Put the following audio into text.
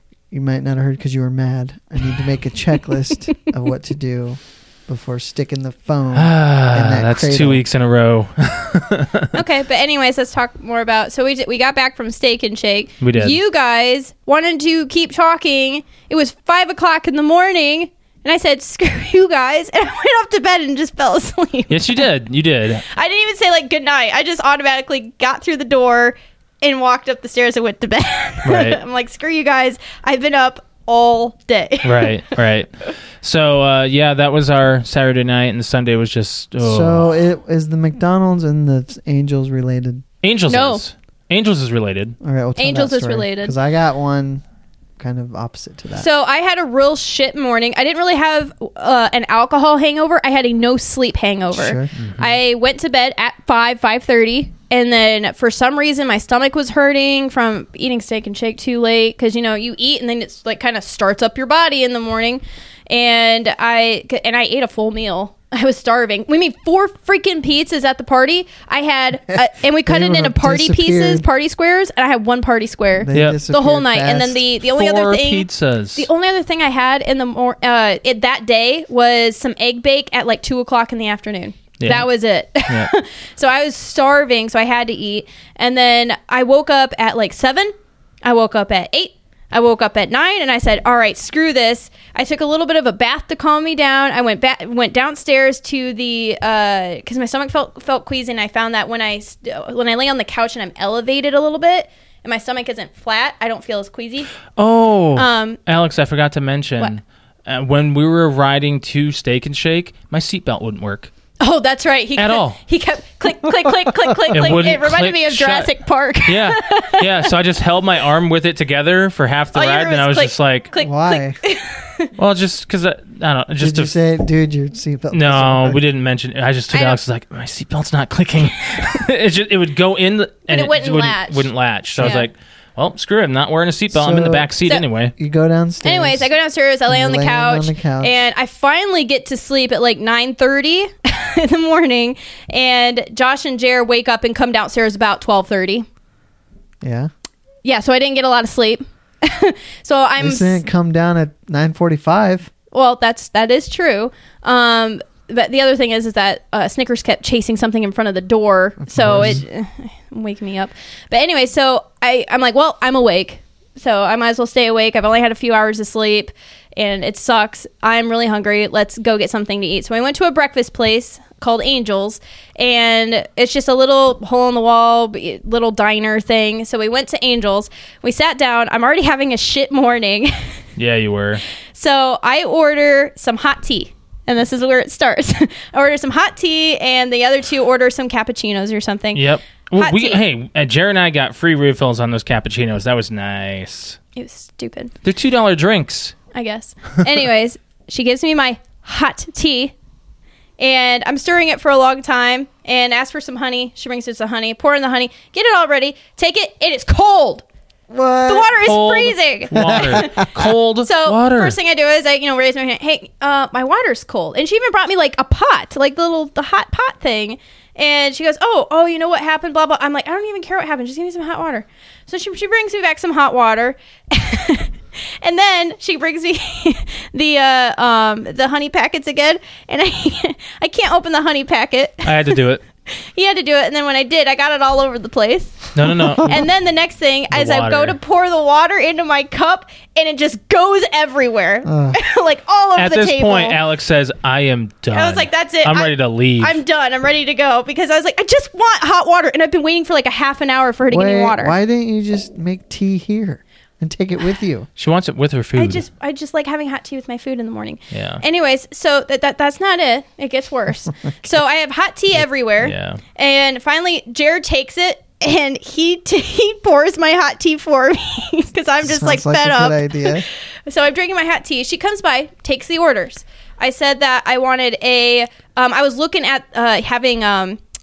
you might not have heard because you were mad. I need to make a checklist of what to do before sticking the phone. ah, in that that's two cradle. weeks in a row. okay, but anyways, let's talk more about. So we did, we got back from Steak and Shake. We did. You guys wanted to keep talking. It was five o'clock in the morning, and I said, "Screw you guys," and I went off to bed and just fell asleep. yes, you did. You did. I didn't even say like good night. I just automatically got through the door and walked up the stairs and went to bed. Right. I'm like, screw you guys. I've been up all day. Right, right. So uh, yeah, that was our Saturday night, and Sunday was just oh. So it is the McDonald's and the Angels related. Angels. No. is. Angels is related. All right, we'll tell Angels is related. because I got one kind of opposite to that. So I had a real shit morning. I didn't really have uh, an alcohol hangover. I had a no sleep hangover. Mm-hmm. Sure. Mm-hmm. I went to bed at five five thirty, and then for some reason my stomach was hurting from eating steak and shake too late because you know you eat and then it's like kind of starts up your body in the morning, and I and I ate a full meal. I was starving. We made four freaking pizzas at the party. I had, uh, and we cut They it into were- party pieces, disappeared. party squares, and I had one party square They Yeah. the whole disappeared night. And then fast. the the only Four other thing pizzas. the only other thing I had in the mor- uh, it, that day was some egg bake at like two o'clock in the afternoon. Yeah. That was it. Yeah. so I was starving, so I had to eat. And then I woke up at like seven. I woke up at eight. I woke up at nine, and I said, "All right, screw this." I took a little bit of a bath to calm me down. I went back, went downstairs to the because my stomach felt felt queasy, and I found that when I st- when I lay on the couch and I'm elevated a little bit, and my stomach isn't flat, I don't feel as queasy. Oh, Um, Alex, I forgot to mention uh, when we were riding to Steak and Shake, my seatbelt wouldn't work. Oh, that's right. He At kept, all. He kept click, click, click, click, click, click. wouldn't It reminded click me of shut. Jurassic Park. Yeah, yeah. So I just held my arm with it together for half the All you ride, remember and I was click, just like, click, Why? click. well, just because I, I don't know, just Did you to. say, dude, your seatbelt? no, doesn't we work? didn't mention. It. I just took I know. Alex was like my seatbelt's not clicking. it just it would go in the, and it wouldn't just wouldn't latch. wouldn't latch. So I was Yeah. like, well, screw it. I'm not wearing a seatbelt. I'm in the So- back seat So- anyway. You go downstairs. Anyways, I go downstairs. I lay You're on the, laying couch, on the couch. and I finally get to sleep at like nine thirty in the morning. And Josh and Jer wake up and come downstairs about twelve thirty. Yeah. Yeah, so I didn't get a lot of sleep. so I'm This didn't come down at nine forty-five. Well, that's that is true. Um, but the other thing is, is that uh, Snickers kept chasing something in front of the door, so course. it eh, wake me up. But anyway, so I I'm like, well, I'm awake, so I might as well stay awake. I've only had a few hours of sleep, and it sucks. I'm really hungry. Let's go get something to eat. So I went to a breakfast place called Angels, and it's just a little hole in the wall, b- little diner thing. So we went to Angels. We sat down. I'm already having a shit morning. Yeah, you were. So I order some hot tea. And this is where it starts. I order some hot tea, and the other two order some cappuccinos or something. Yep. Well, Hot we tea. hey, uh, Jared and I got free refills on those cappuccinos. That was nice. It was stupid, They're two dollar drinks. I guess. Anyways, she gives me my hot tea, and I'm stirring it for a long time and ask for some honey. She brings us the honey, pour in the honey, get it all ready, take it. It is cold. What? The water is Cold freezing. Water. Cold So water. first thing I do is I, you know, raise my hand. Hey, uh, my water's cold. And she even brought me like a pot, like the little the hot pot thing. And she goes, oh, oh, you know what happened? Blah blah. I'm like, I don't even care what happened. Just give me some hot water. So she she brings me back some hot water. And then she brings me the uh, um, the honey packets again, and I I can't open the honey packet. I had to do it. He had to do it, and then when I did, I got it all over the place. No, no, no. And then the next thing, as I go water. to pour the water into my cup, and it just goes everywhere, Ugh. like all over At the this table. point, Alex says, "I am done." I was like, "That's it. I'm I- ready to leave." I'm done. I'm ready to go because I was like, I just want hot water, and I've been waiting for like a half an hour for her to give me Wait, water. Why didn't you just make tea here and take it with you? she wants it with her food. I just, I just like having hot tea with my food in the morning. Yeah. Anyways, so that, that that's not it. It gets worse. So I have hot tea everywhere. yeah. And finally, Jared takes it. And he t- he pours my hot tea for me because I'm just like Sounds fed a up. Good idea. So I'm drinking my hot tea. She comes by, takes the orders. I said that I wanted a. Um, I was looking at uh, having um,